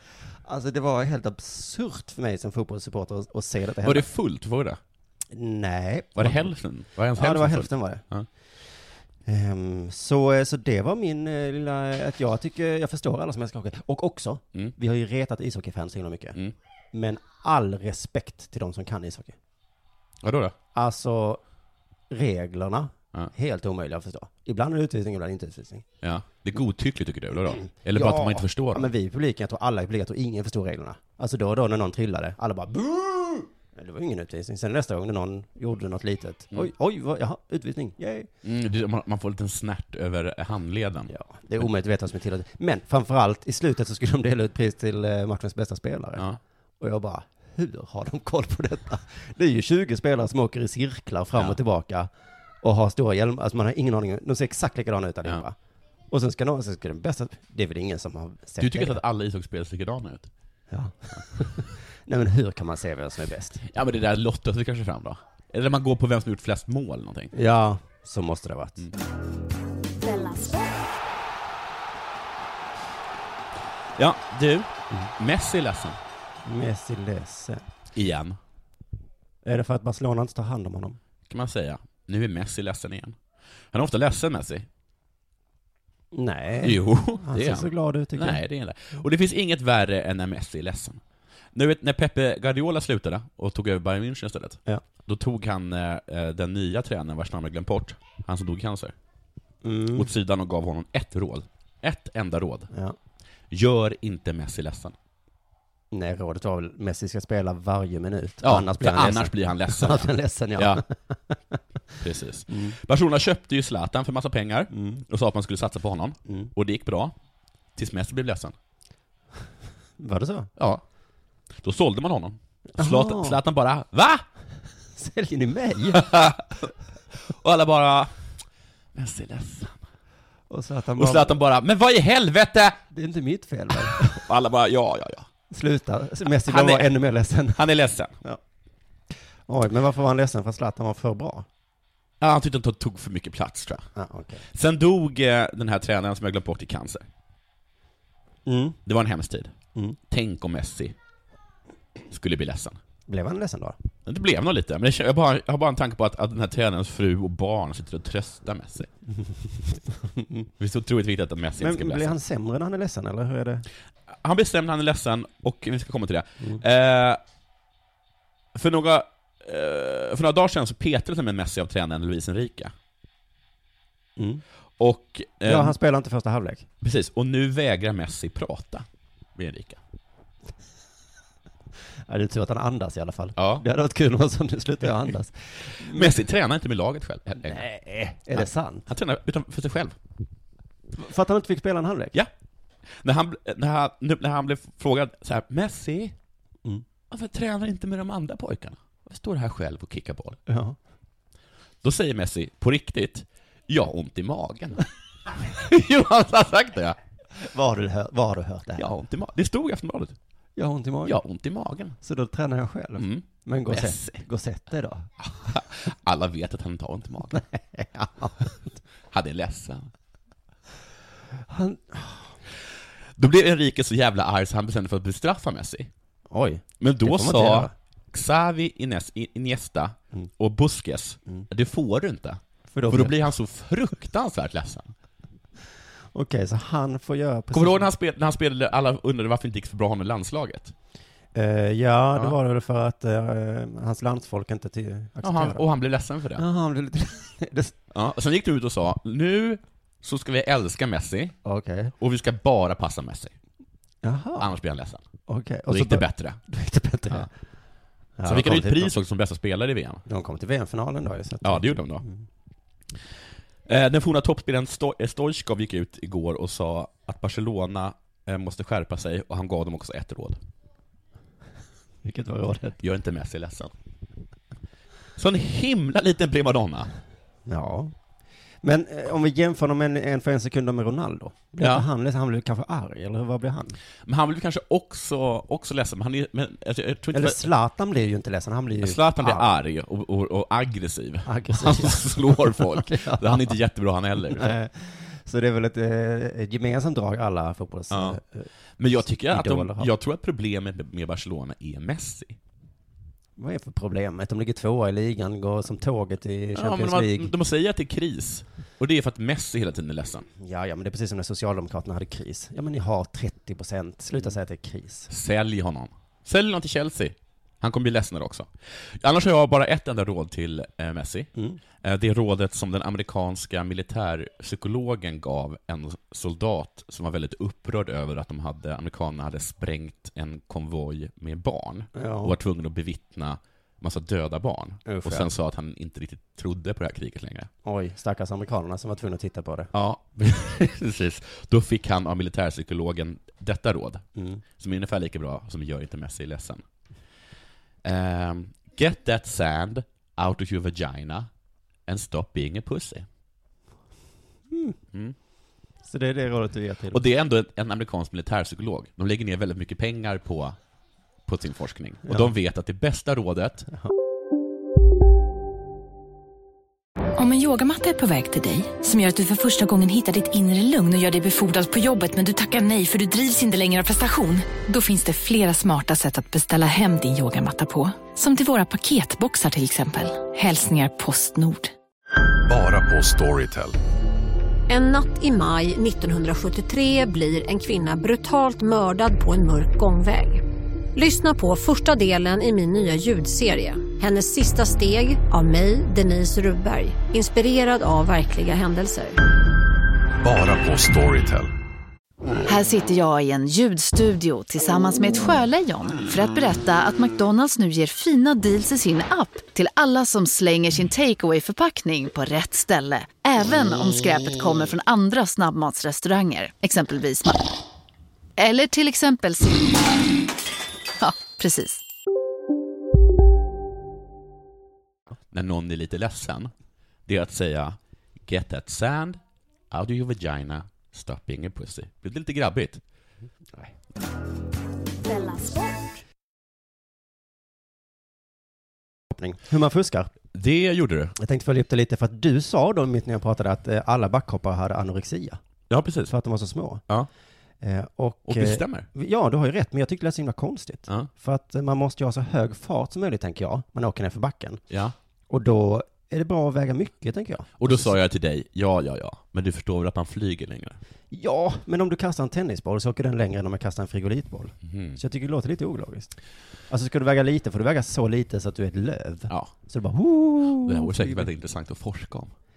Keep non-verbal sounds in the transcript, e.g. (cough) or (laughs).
Alltså det var helt absurt för mig som fotbollssupporter att, att se detta Var hända. det fullt? Var det? Nej. Var det hälften? Var ens Ja, det var fullt? hälften var det. Ja. Ehm, så, så det var min eh, lilla, att jag tycker, jag förstår alla som älskar hockey. Och också, Mm. vi har ju retat ishockeyfans så himla mycket. Mm. Men all respekt till de som kan ishockey. Vadå då? Alltså, reglerna, Ja. helt omöjliga att förstå. Ibland är det utvisning, ibland inte utvisning. Ja. Det är godtyckligt tycker du, eller då? Eller bara Ja. att man inte förstår Ja, dem? men vi i publiken, jag tror alla i publiken, jag tror ingen förstod reglerna. Alltså då och då när någon trillade, alla bara "Buu!" Men Det var ingen utvisning. Sen nästa gång när någon gjorde något litet, oj, oj, vad, jaha, utvisning, yay. Mm, det- man, man får en liten snärt över handleden. Ja, det är omöjligt att veta vad som är tillåtet. Men framförallt, i slutet så skulle de dela ut pris till eh, matchens bästa spelare. Ja. Och jag bara, hur har de koll på detta? Det är ju 20 spelare som åker i cirklar fram Ja. och tillbaka och har stora hjälmar. Alltså man har ingen aning. De ser exakt likadana ut allihopa. Och sen ska någon, sen ska den bästa, det är väl ingen som har sett Du tycker det? att alla ishockeyspelare ser likadana ut? Ja. Nej men hur kan man se vem som är (laughs) bäst? Ja men det där lottas vi kanske fram då? Eller man går på vem som gjort flest mål eller någonting? Ja, så måste det ha varit. Della Sport. Ja, du. Mm. Messi är ledsen. Messi ledsen. Igen. Är det för att Barcelona inte tar hand om honom? Kan man säga. Nu är Messi ledsen igen. Han är ofta ledsen Messi. Nej. Jo, Han det är ser han. så glad ut tycker jag. Nej, det är inte. Och det finns inget värre än när Messi är ledsen. Nu vet, när Pepe Guardiola slutade och tog över Bayern München istället, Ja. då tog han eh, eh, den nya tränaren vars namn jag glömt bort, han som dog i cancer, Mm. åt sidan och gav honom ett råd. Ett enda råd. Ja. Gör inte Messi ledsen. Nej, rådet var väl Messi ska spela varje minut. Ja, annars blir för han annars ledsen. blir han (laughs) ledsen. Annars blir han ledsen, ja. Mm. Ja, (laughs) precis. Barcelona köpte ju Zlatan för massa pengar och sa att man skulle satsa på honom. Mm. Och det gick bra, tills Messi blev ledsen. Var det så? Ja. Då sålde man honom. Jaha. Zlatan, Zlatan bara VA? Säljer ni mig? Och alla bara Messi är ledsen. Och Zlatan Och Zlatan bara Men vad i helvete? det är inte mitt fel väl? (laughs) Och alla bara ja, ja, ja. Sluta. Så Messi Han blev är- är... ännu mer ledsen. Han är ledsen. Oj, men varför var han ledsen? För att Zlatan var för bra? Ja, han tyckte att han tog för mycket plats tror jag. Ja, okej. Sen dog eh, den här tränaren som jag glömt bort i cancer. Mm. Det var en hemsk tid. Mm. Tänk om Messi skulle bli ledsen. Blev han ledsen då? Det blev nog lite, men det kän- jag, bara, jag har bara en tanke på att, att den här tränarens fru och barn sitter och tröstar Messi. (laughs) det är så otroligt viktigt att Messi inte ska Men bli blir ledsen. han sämre när han är ledsen, eller hur är det? Han bestämde, han är ledsen, och vi ska komma till det. Mm. Eh, för, några, eh, för några dagar sedan så petades med Messi av tränaren Luis Enrique. Och, eh, Mm. Ja, han spelar inte första halvlek. Precis, och nu vägrar Messi prata med Enrique. Ja, det är tur att han andas i alla fall. Ja. Det hade varit kul om han sa, nu slutar jag andas. Messi tränar inte med laget själv. heller. Nej, är det sant? Han tränar utanför sig själv. För att han inte fick spela en halvlek? Ja. När han, när han, nu- när han blev frågad så här, Messi, varför tränar inte med de andra pojkarna? Varför står du här själv och kickar boll? Ja. Då säger Messi, på riktigt, jag har ont i magen. (laughs) jo, han har sagt det. ja. Var har du hört, var har du hört det här? Jag har ont i magen. Det stod i Aftonbladet. Jag har ont i magen. Jag har ont i magen. (laughs) Så då tränar jag själv. Mm. Men gå och Messi. sätt- gå och sätt dig då. Alla vet att han inte har ont i magen. Han är ledsen. Han, Då blev Enrique så jävla arg så han bestämde sig för att bestraffa Messi. oj. Men Det får då man inte göra. Mm. sa Xavi Ines, Iniesta och Busquets, det får du inte. För då För då blir- Alltså- blir han så fruktansvärt ledsen. Okej, så han får göra precis... Kommer du ihåg när han, spel, när han spelade, alla undrade varför det inte gick så bra honom i landslaget? Eh, ja, det Ja. var det väl för att eh, hans landsfolk inte till, Ja, han, accepterade och han blev ledsen för det. Jaha, han blev (laughs) lite... det- Ja, och sen gick du ut och sa, nu så ska vi älska Messi, Okej. och vi ska bara passa Messi. Jaha, Annars blir han ledsen. okej. Då gick det bör- bättre. Då gick det bättre. Ja. Så de fick han kom ju ett till- pris också som bästa spelare i VM. De kom till VM-finalen då ju, så att- Ja, det gjorde de då. Mm. Eh, Den forna toppspelaren Sto- eh, Stoichkov gick ut igår och sa att Barcelona eh, måste skärpa sig, och han gav dem också ett råd. Vilket var rådet? Gör inte Messi ledsen. Så en himla liten primadonna. Ja. Men eh, om vi jämför dem en, en för en sekund med Ronaldo. Blev Ja. inte han ledsen? Han blev kanske arg, eller vad blev han? Men han blev kanske också, också ledsen, men han är, men, alltså, jag tror Eller inte... Zlatan blir ju inte ledsen, han blir ju... Zlatan blir arg och, och, och aggressiv. Aggressiv, Han ja. (laughs) slår folk. Han är inte jättebra han heller. Eh, Så det är väl ett, eh, ett gemensamt drag alla fotbolls... Ja. eh, Men jag, tycker att Idoler de, har- jag tror att problemet med- med Barcelona är Messi. Vad är det för problemet? De ligger tvåa i ligan, går som tåget i Ja, men Champions de, League. de säger att det är kris, och det är för att Messi hela tiden är ledsen. Ja, ja, men det är precis som när Socialdemokraterna hade kris. Ja, men ni har 30 procent. Sluta säga att det är kris. Sälj honom. Sälj honom till Chelsea. Han kommer bli ledsnare också. Annars har jag bara ett enda råd till eh, Messi. Mm. Eh, det är rådet som den amerikanska militärpsykologen gav en soldat som var väldigt upprörd över att de hade, amerikanerna hade sprängt en konvoj med barn Ja. och var tvungen att bevittna massa döda barn. Usch, och ja. sen sa att han inte riktigt trodde på det här kriget längre. Oj, stackars amerikanerna som var tvungna att titta på det. Ja, (laughs) precis. Då fick han av militärpsykologen detta råd, som är ungefär lika bra som gör inte Messi ledsen. Ehm, get that sand out of your vagina and stop being a pussy. Så det är det rådet du ger till Och det är ändå en- en amerikansk militärpsykolog. De lägger ner väldigt mycket pengar på, på sin forskning. Och de vet att det bästa rådet, Om en yogamatta är på väg till dig, som gör att du för första gången hittar ditt inre lugn och gör dig befordrad på jobbet men du tackar nej för du drivs inte längre av prestation. Då finns det flera smarta sätt att beställa hem din yogamatta på. Som till våra paketboxar till exempel. Hälsningar Postnord. Bara på Storytel. En natt i maj 1973 blir en kvinna brutalt mördad på en mörk gångväg. Lyssna på första delen i min nya ljudserie. Hennes sista steg av mig, Denise Rubberg. Inspirerad av verkliga händelser. Bara på Storytel. Här sitter jag i en ljudstudio tillsammans med ett sjölejon för att berätta att McDonalds nu ger fina deals i sin app till alla som slänger sin takeaway förpackning på rätt ställe. Även om skräpet kommer från andra snabbmatsrestauranger, exempelvis Ma- Eller till exempel Sil- Ja, precis. när någon är lite ledsen, det är att säga Get that sand out of your vagina, stop being a pussy. Det är lite grabbigt. Della Sport. hoppning. Hur man fuskar. Det gjorde du. Jag tänkte följa upp det lite för att du sa då mitt när jag pratade att eh, alla backhoppare hade anorexia. Ja, precis. För att de var så små. Ja. Eh, Och, Och det stämmer. eh, Ja, du har ju rätt, men jag tyckte det lät så himla konstigt. För att eh, man måste ju ha så hög fart som möjligt, tänker jag, man åker ner för backen. Ja. Och då är det bra att väga mycket, tänker jag. Och då sa jag till dig, ja, ja, ja, men du förstår väl att man flyger längre? Ja, men om du kastar en tennisboll så åker den längre än om jag kastar en frigolitboll. Mm. Så jag tycker det låter lite ologiskt. Alltså ska du väga lite, får du väga så lite så att du är ett löv. Ja. Så du bara Woo! Det här vore säkert väldigt intressant att forska om.